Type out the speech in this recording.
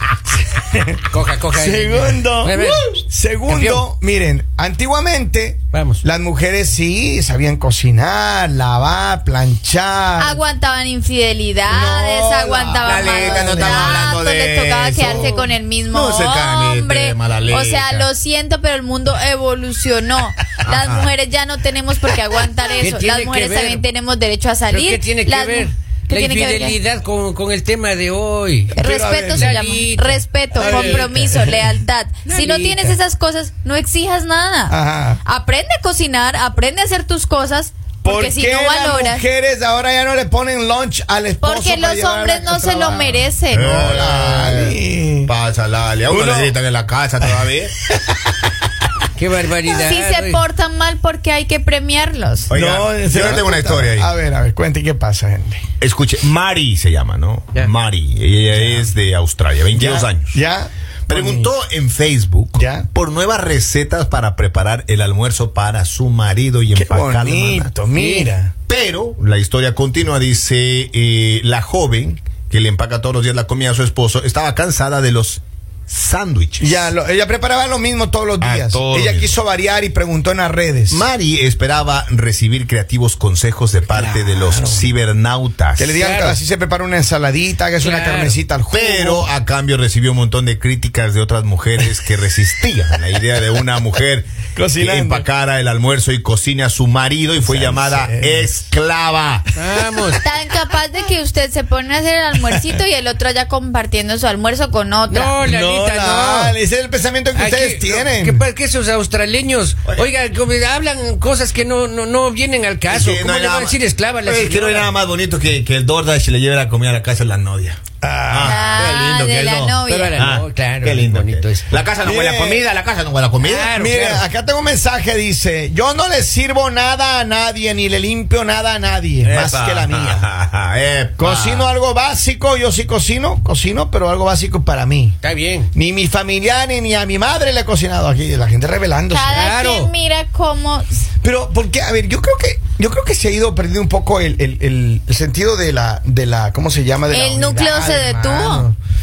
Coja, coja. segundo, A ver. segundo, miren, antiguamente Vamos. las mujeres sí sabían cocinar, lavar, planchar. Aguantaban infidelidades, No, la- aguantaban la Lita, no estamos hablando malos de les tocaba eso. quedarse con el mismo No se canite, hombre. mala o Lita. sea, lo siento, pero el mundo evolucionó. Las mujeres ya no tenemos por qué aguantar ¿Qué eso. tiene Las que mujeres ver? también tenemos derecho a ¿Pero salir. ¿Qué tiene que Las mu- ver? ¿Qué La tiene que ver qué? infidelidad con, con el tema de hoy. Pero, a Respeto ver, se llama. Lalita. Respeto, Lalita. compromiso, lealtad. Si no Lalita. tienes esas cosas, no exijas nada. Ajá. Aprende a cocinar, aprende a hacer tus cosas, ¿Por porque qué si no las valoras. mujeres ahora ya no le ponen lunch al esposo? Porque para los llevar a hombres la- no al se lo trabajo? Eh, merecen. No, Lali. Eh, Pasa, Lali. Aún Uno- le gritan en la casa todavía. Qué barbaridad. Si se güey. portan mal, porque hay que premiarlos. Oiga, No, en yo serio, le tengo una historia ahí. A ver, a ver, cuente qué pasa, gente. Escuche, Mari se llama, ¿no? Ya. Mari. Ella es de Australia, 22 años. ¿Ya? Preguntó en Facebook Ya. por nuevas recetas para preparar el almuerzo para su marido y Qué empacarlo. en bonito, mira. Pero la historia continua dice eh, la joven que le empaca todos los días la comida a su esposo estaba cansada de los sándwiches. Ya, lo- ella preparaba lo mismo todos los Ah, días. todo lo ella mismo. quiso variar y preguntó en las redes. Mari esperaba recibir creativos consejos de parte de los cibernautas. que le digan Claro. que así se prepara una ensaladita, que es una Claro. carnecita al jugo. Pero a cambio recibió un montón de críticas de otras mujeres que resistían la idea de una mujer que Cocinando. empacara el almuerzo y cocine a su marido y fue llamada esclava. Vamos. Tan capaz de que usted se pone a hacer el almuercito y el otro ya compartiendo su almuerzo con otra. No, Lalita, no, no. Lali, ese es el pensamiento que Ay, ustedes qué- tienen. qué pa- que esos australeños, oiga, como hablan cosas que no, no, no vienen al caso. Es que Ah, ¿Cómo hay le va nada a decir más- esclava a la Es que no hay señora? nada más bonito que, que el DoorDash le lleve la comida a la casa de la novia. Ah, qué lindo de que la no. novia. Pero era- no, claro, qué lindo. bonito que- eso. La casa no huele a Mire. comida, la casa no huele a comida. Claro. Mire, acá tengo un mensaje, dice, yo no le sirvo nada a nadie, ni le limpio nada a nadie, más Epa. que la mía. Epa. Cocino algo básico, yo sí cocino, cocino, pero algo básico para mí. Está bien. Ni mi familia ni, ni a mi madre le he cocinado aquí, la gente revelándose. Cada Claro. quien mira cómo. Pero, porque, a ver, yo creo que, yo creo que se ha ido perdiendo un poco el, el- el- el sentido de la, de la, ¿cómo se llama? De la El unidad, núcleo se detuvo. hermano.